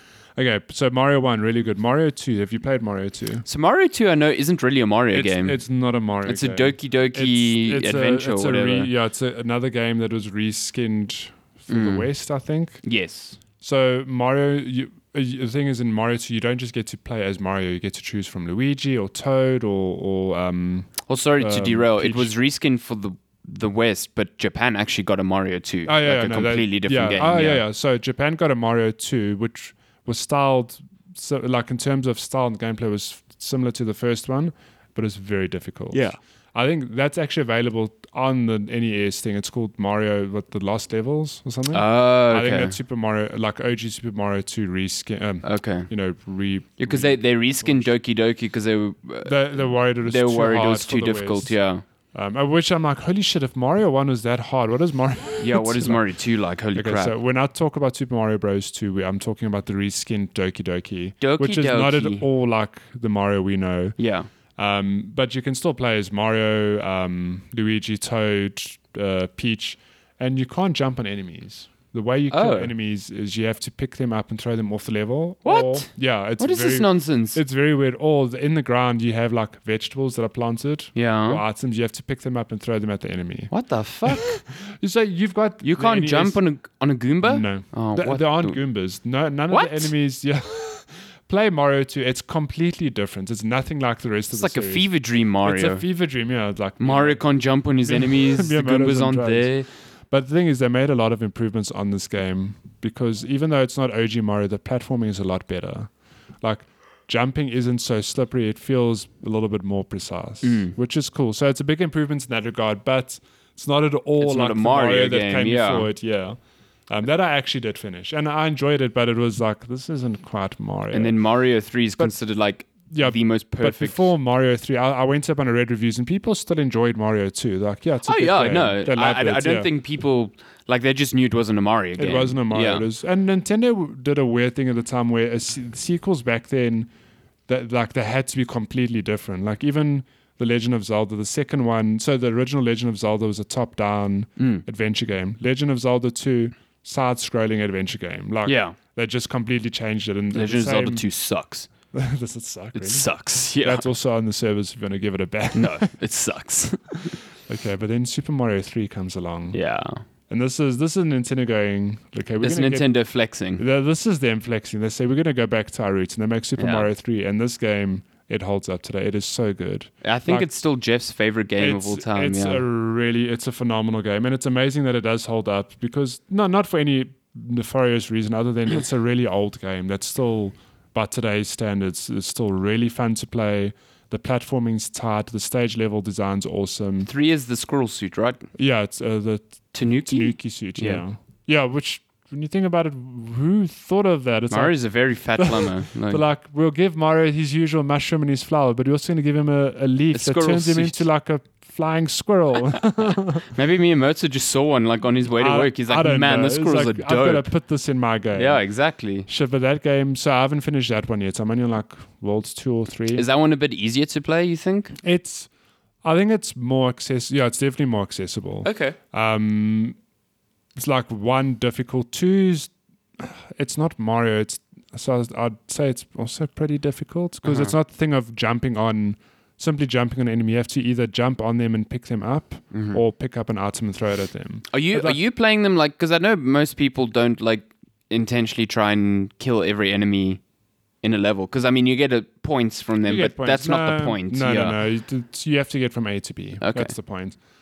Okay, so Mario 1, really good. Mario 2, have you played Mario 2? so Mario 2, I know, isn't really a Mario It's, game. It's, it's not a Mario a game. Doki Doki It's- it's a- adventure it's or a re- whatever. yeah, it's a, another game that was reskinned for Hmm. the West, I think. yes. So Mario, you, uh, you- the thing is in Mario 2, you don't just get to play as Mario. You get to choose from Luigi or Toad or, or um, Oh, sorry to Um, derail. It Peach. was reskinned for the the West, but Japan actually got a Mario 2. Oh yeah, like yeah, a no, that- completely different yeah. game. Oh yeah. yeah, So Japan got a Mario two, which was styled so like in terms of style and gameplay was similar to the first one, but it's very difficult. Yeah. I think that's actually available on the NES thing. It's called Mario what the Lost Levels or something. Oh, okay. I think that's Super Mario, like OG Super Mario two reskin. Um, Okay. you know, re Because they, they reskinned Doki Doki because they were, they they worried it was they were too worried it hard was for too the difficult. West. Yeah. Um, I wish I'm like, holy shit! If Mario one was that hard, what is Mario? Yeah. What It's is like- Mario 2 like? Holy Okay, crap. so when I talk about Super Mario Bros. 2, we- I'm talking about the reskinned Doki Doki, Doki which is not Doki. at all like the Mario we know. yeah. Um, but you can still play as Mario, um, Luigi, Toad, uh, Peach, and you can't jump on enemies. The way you kill Oh. enemies is you have to pick them up and throw them off the level. What? or- yeah, it's What is very, this nonsense? It's very weird. Or the- in the ground, you have like vegetables that are planted. Yeah. Or items you have to pick them up and throw them at the enemy. What the fuck? So you've got You the can't NES jump on a on a Goomba? no, Oh, Th- what there aren't the- Goombas. No, none What? of the enemies. Yeah, play Mario Two. It's completely different. It's nothing like the rest It's of the like a series. fever dream It's Mario. a fever dream. Yeah, it's like Mario can't jump on his enemies. the Goombas Miyamoto's on aren't drugs. there. But the thing is, they made a lot of improvements on this game because even though it's not OG Mario, the platforming is a lot better. Like jumping isn't so slippery; it feels a little bit more precise, Mm. which is cool. So it's a big improvement in that regard. But it's not at all It's not like a the Mario that game, came yeah. before it. Yeah. Um, that I actually did finish, and I enjoyed it, but it was like this isn't quite Mario. And then Mario 3 is considered like yeah, the most perfect. but before Mario three, I, I went up on a red reviews, and people still enjoyed Mario two. Like, yeah, it's a oh, good yeah, game. no. They I, love I, it, I don't yeah. think people, like, they just knew it wasn't a Mario game. It wasn't a Mario. Yeah. It was, and Nintendo w- did a weird thing at the time where a se- sequels back then, that like they had to be completely different. Like even the Legend of Zelda, the second one. So the original Legend of Zelda was a top-down Mm. adventure game. Legend of Zelda two, side-scrolling adventure game. Like Yeah. they just completely changed it. And the Legend of Zelda same- 2 sucks. this is suck. It Really. sucks. Yeah. That's also on the service if you want to give it a back. no, it sucks. Okay, but then Super Mario 3 comes along. yeah. And this is this is Nintendo going, okay, we're It's going to Nintendo flexing. Th- This is them flexing. They say we're going to go back to our roots, and they make Super Yeah. Mario Three, and this game it holds up today. It is so good. I think Like, it's still Jeff's favorite game of all time. It's yeah. a really, it's a phenomenal game, and it's amazing that it does hold up because no, not for any nefarious reason other than it's a really old game that's still, by today's standards, it's still really fun to play. The platforming's tight. The stage level design's awesome. Three is the squirrel suit, right? Yeah, it's uh, the Tanuki. Tanuki suit. Yeah. Yeah. yeah, Which, when you think about it, who thought of that? It's like, Mario's a very fat plumber. But like we'll give Mario his usual mushroom and his flower, but we're also going to give him a, a leaf A that squirrel turns him suit. into like a flying squirrel. Maybe Miyamoto just saw one like on his way to I- work. He's I like, don't man, know. the It's squirrels like, are I've got dope. to put this in my game. Yeah, exactly. Shit, but that game. So I haven't finished that one yet. I'm only on like worlds two or three. Is that one a bit easier to play? You think? it's, I think it's more accessible. Yeah, it's definitely more accessible. Okay. Um, it's like one difficult. Two's, it's not Mario. It's so I- I'd say it's also pretty difficult because it's not the thing of jumping on, simply jumping on an enemy. You have to either jump on them and pick them up, Mm-hmm. or pick up an item and throw it at them. Are you Mm-hmm. But, like- are you playing them like? Because I know most people don't like intentionally try and kill every enemy in a level. Because I mean, you get a, points from them, You but get points. that's not the No, point. No, yeah. no, no. You- it's- You have to get from A to B. Okay. That's the point.